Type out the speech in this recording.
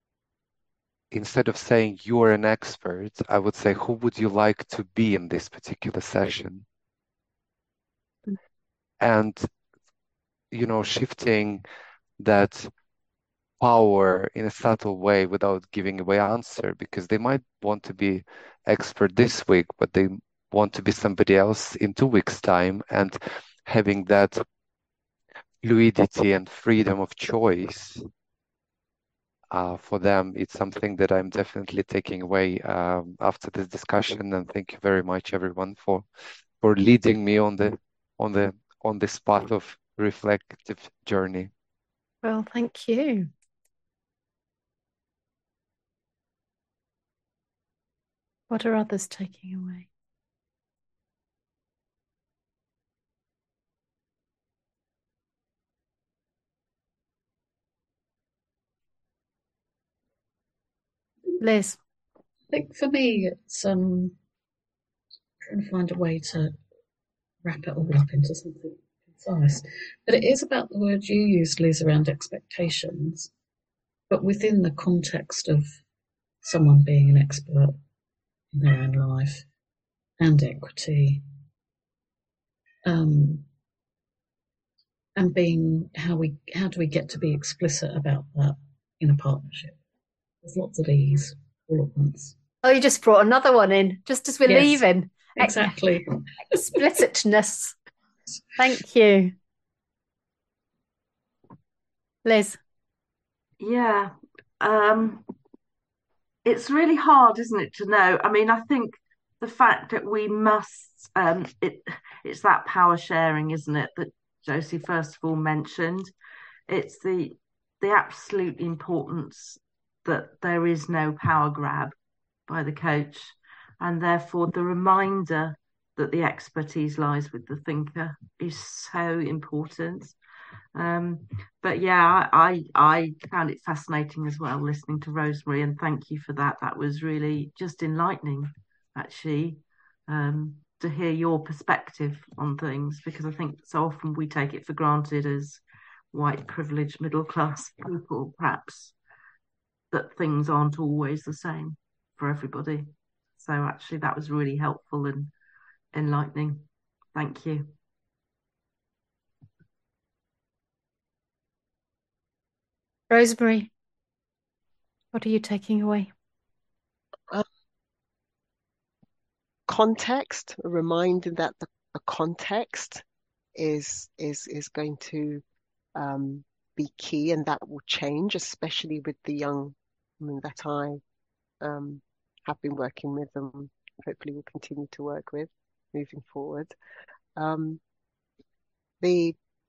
instead of saying you are an expert, I would say, who would you like to be in this particular session? And, you know, shifting that power in a subtle way without giving away answer because they might want to be expert this week, but they want to be somebody else in two weeks' time and having that fluidity and freedom of choice uh, for them, it's something that I'm definitely taking away um, after this discussion. And thank you very much, everyone, for for leading me on the on the on this path of reflective journey. Well, thank you. What are others taking away? Liz. I think for me, it's um, trying to find a way to wrap it all up into something concise. But it is about the word you used, Liz, around expectations, but within the context of someone being an expert in their own life and equity. Um, and being how we how do we get to be explicit about that in a partnership? There's lots of these all at once. Oh, you just brought another one in just as we're Yes. leaving. Exactly. Explicitness. Thank you. Liz. Yeah. Um, it's really hard, isn't it, to know? I mean, I think the fact that we must, um, it, it's that power sharing, isn't it, that Josie first of all mentioned. It's the the absolute importance that there is no power grab by the coach, and therefore the reminder that the expertise lies with the thinker is so important. Um, but yeah, I, I found it fascinating as well listening to Rosemarie, and thank you for that. That was really just enlightening, actually, um, to hear your perspective on things because I think so often we take it for granted as white privileged middle class people, perhaps, that things aren't always the same for everybody. So actually, that was really helpful and enlightening. Thank you. Rosemarie. What are you taking away? context, a reminder that the, the context is is is going to um, be key, and that will change, especially with the young women that I um, have been working with and Hopefully, will continue to work with moving forward. Um, the